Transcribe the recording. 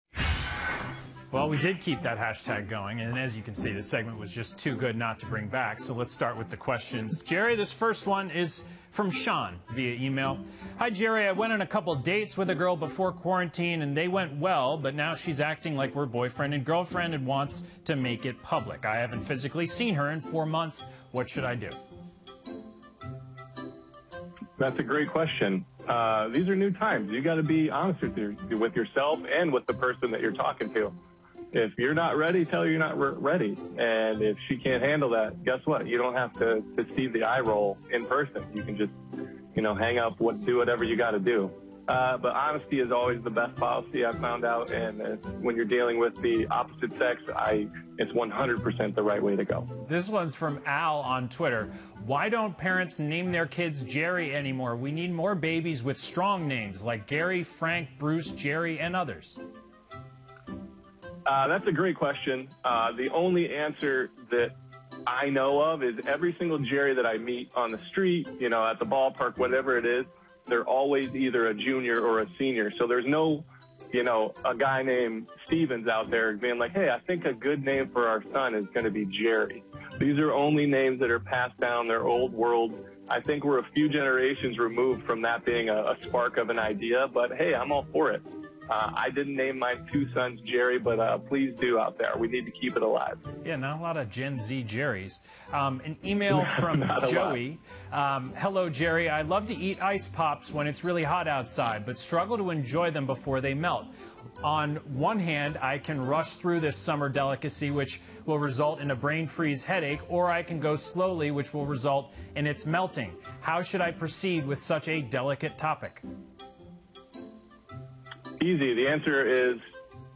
Well, we did keep that hashtag going, and as you can see, the segment was just too good not to bring back. So let's start with the questions. Jerry, this first one is from Sean via email. Hi, Jerry. I went on a couple dates with a girl before quarantine, and they went well, but now she's acting like we're boyfriend and girlfriend and wants to make it public. I haven't physically seen her in four months. What should I do? That's a great question. Uh, these are new times. You got to be honest with, your, with yourself and with the person that you're talking to if you're not ready, tell her you're not re- ready. And if she can't handle that, guess what? You don't have to, to see the eye roll in person. You can just, you know, hang up, what, do whatever you got to do. Uh, but honesty is always the best policy I found out. And uh, when you're dealing with the opposite sex, I, it's 100% the right way to go. This one's from Al on Twitter. Why don't parents name their kids Jerry anymore? We need more babies with strong names like Gary, Frank, Bruce, Jerry, and others. Uh, that's a great question. Uh, the only answer that I know of is every single Jerry that I meet on the street, you know, at the ballpark, whatever it is, they're always either a junior or a senior. So there's no, you know, a guy named Stevens out there being like, hey, I think a good name for our son is going to be Jerry. These are only names that are passed down. They're old world. I think we're a few generations removed from that being a, a spark of an idea, but hey, I'm all for it. Uh, I didn't name my two sons Jerry, but uh, please do out there. We need to keep it alive. Yeah, not a lot of Gen Z Jerrys. Um, an email from Joey. Um, Hello, Jerry. I love to eat ice pops when it's really hot outside, but struggle to enjoy them before they melt. On one hand, I can rush through this summer delicacy, which will result in a brain freeze headache, or I can go slowly, which will result in its melting. How should I proceed with such a delicate topic? Easy. The answer is